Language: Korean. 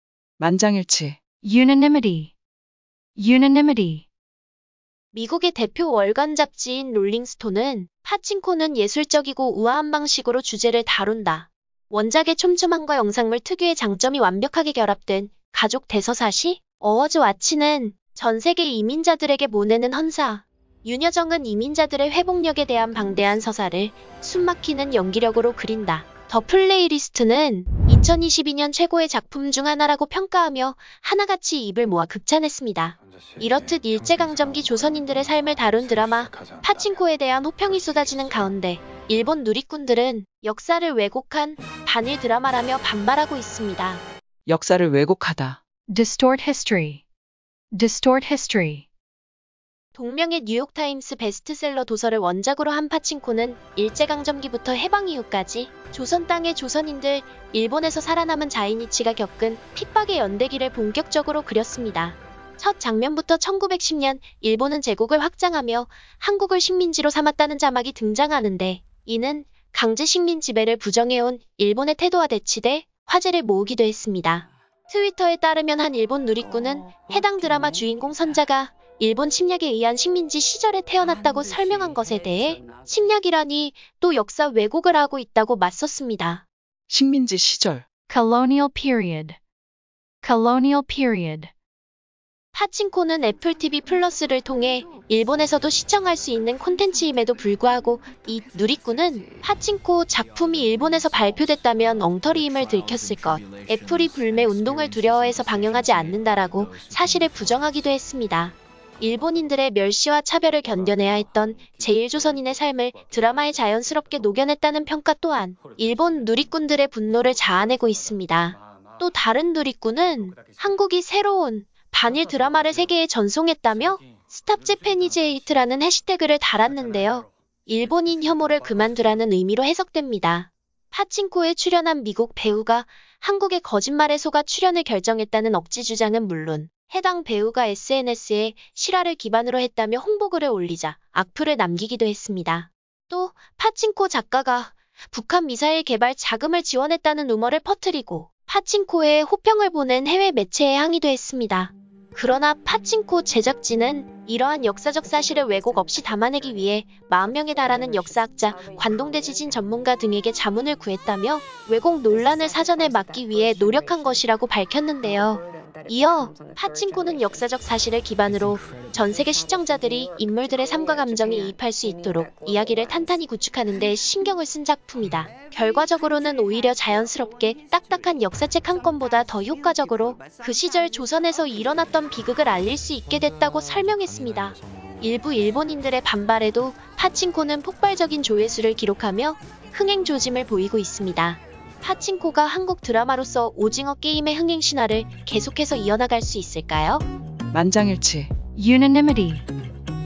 만장일치. Unanimity. Unanimity. 미국의 대표 월간 잡지인 롤링스톤은 파친코는 예술적이고 우아한 방식으로 주제를 다룬다. 원작의 촘촘함과 영상물 특유의 장점이 완벽하게 결합된 가족 대서사시 어워즈 와치는 전 세계 이민자들에게 보내는 헌사. 윤여정은 이민자들의 회복력에 대한 방대한 서사를 숨막히는 연기력으로 그린다. 더 플레이리스트는 2022년 최고의 작품 중 하나라고 평가하며 하나같이 입을 모아 극찬했습니다. 이렇듯 일제강점기 조선인들의 삶을 다룬 드라마 파친코에 대한 호평이 쏟아지는 가운데 일본 누리꾼들은 역사를 왜곡한 반일 드라마라며 반발하고 있습니다. 역사를 왜곡하다. Distort history. Distort history. 동명의 뉴욕타임스 베스트셀러 도서를 원작으로 한 파친코는 일제강점기부터 해방 이후까지 조선 땅의 조선인들, 일본에서 살아남은 자이니치가 겪은 핍박의 연대기를 본격적으로 그렸습니다. 첫 장면부터 1910년 일본은 제국을 확장하며 한국을 식민지로 삼았다는 자막이 등장하는데 이는 강제 식민 지배를 부정해온 일본의 태도와 대치돼 화제를 모으기도 했습니다. 트위터에 따르면 한 일본 누리꾼은 해당 드라마 주인공 선자가 일본 침략에 의한 식민지 시절에 태어났다고 설명한 것에 대해 침략이라니 또 역사 왜곡을 하고 있다고 맞섰습니다. 식민지 시절. Colonial period. Colonial period. 파친코는 애플 TV 플러스를 통해 일본에서도 시청할 수 있는 콘텐츠임에도 불구하고 이 누리꾼은 파친코 작품이 일본에서 발표됐다면 엉터리임을 들켰을 것, 애플이 불매 운동을 두려워해서 방영하지 않는다라고 사실을 부정하기도 했습니다. 일본인들의 멸시와 차별을 견뎌내야 했던 제1조선인의 삶을 드라마에 자연스럽게 녹여냈다는 평가 또한 일본 누리꾼들의 분노를 자아내고 있습니다. 또 다른 누리꾼은 한국이 새로운 반일 드라마를 세계에 전송했다며 스탑 제페니즈에이트라는 해시태그를 달았는데요. 일본인 혐오를 그만두라는 의미로 해석됩니다. 파친코에 출연한 미국 배우가 한국의 거짓말에 속아 출연을 결정했다는 억지 주장은 물론 해당 배우가 SNS에 실화를 기반으로 했다며 홍보글을 올리자 악플을 남기기도 했습니다. 또 파친코 작가가 북한 미사일 개발 자금을 지원했다는 루머를 퍼뜨리고 파친코에 호평을 보낸 해외 매체에 항의도 했습니다. 그러나 파친코 제작진은 이러한 역사적 사실을 왜곡 없이 담아내기 위해 40명에 달하는 역사학자, 관동대 지진 전문가 등에게 자문을 구했다며 왜곡 논란을 사전에 막기 위해 노력한 것이라고 밝혔는데요. 이어 파친코는 역사적 사실을 기반으로 전 세계 시청자들이 인물들의 삶과 감정에 이입할 수 있도록 이야기를 탄탄히 구축하는 데 신경을 쓴 작품이다. 결과적으로는 오히려 자연스럽게 딱딱한 역사책 한 권보다 더 효과적으로 그 시절 조선에서 일어났던 비극을 알릴 수 있게 됐다고 설명했습니다. 일부 일본인들의 반발에도 파친코는 폭발적인 조회수를 기록하며 흥행 조짐을 보이고 있습니다. 파친코가 한국 드라마로서 오징어 게임의 흥행 신화를 계속해서 이어나갈 수 있을까요? 만장일치. Unanimity.